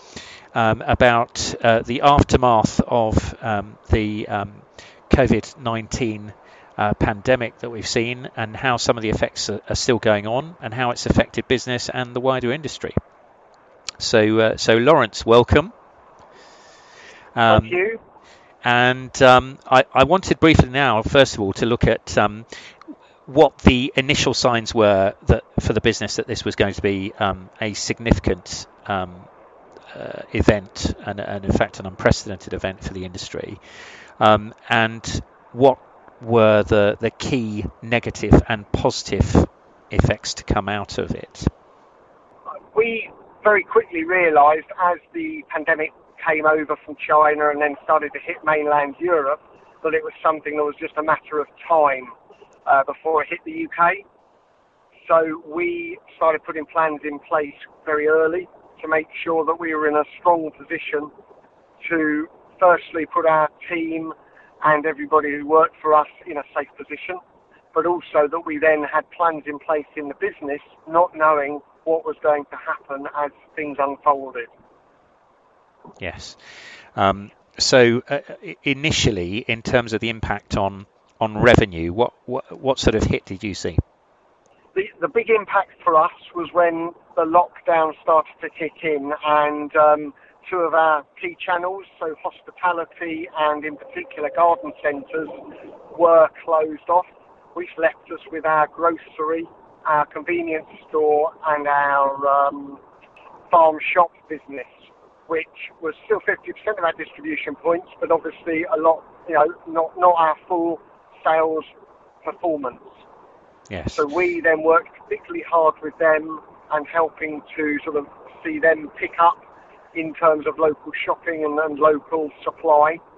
um, about uh, the aftermath of um, the um, COVID 19 uh, pandemic that we've seen, and how some of the effects are, are, still going on, and how it's affected business and the wider industry. So, uh, so Laurence, welcome. Thank you. And um, I, I, wanted briefly now, first of all, to look at um, what the initial signs were that for the business that this was going to be um, a significant um, uh, event and, and, in fact, an unprecedented event for the industry, um, and what were the the key negative and positive effects to come out of it. We very quickly realised as the pandemic came over from China and then started to hit mainland Europe, that it was something that was just a matter of time uh, before it hit the UK. So we started putting plans in place very early to make sure that we were in a strong position to firstly put our team and everybody who worked for us in a safe position, but also that we then had plans in place in the business, not knowing what was going to happen as things unfolded. Yes. Um, so uh, initially, in terms of the impact on on revenue, what, what what sort of hit did you see? The the big impact for us was when the lockdown started to kick in, and um, two of our key channels, so hospitality and in particular garden centres, were closed off, which left us with our grocery, our convenience store, and our um, farm shop business which was still 50% of our distribution points, but obviously a lot, you know, not, not our full sales performance. Yes. So we then worked particularly hard with them and helping to sort of see them pick up in terms of local shopping and, and local supply,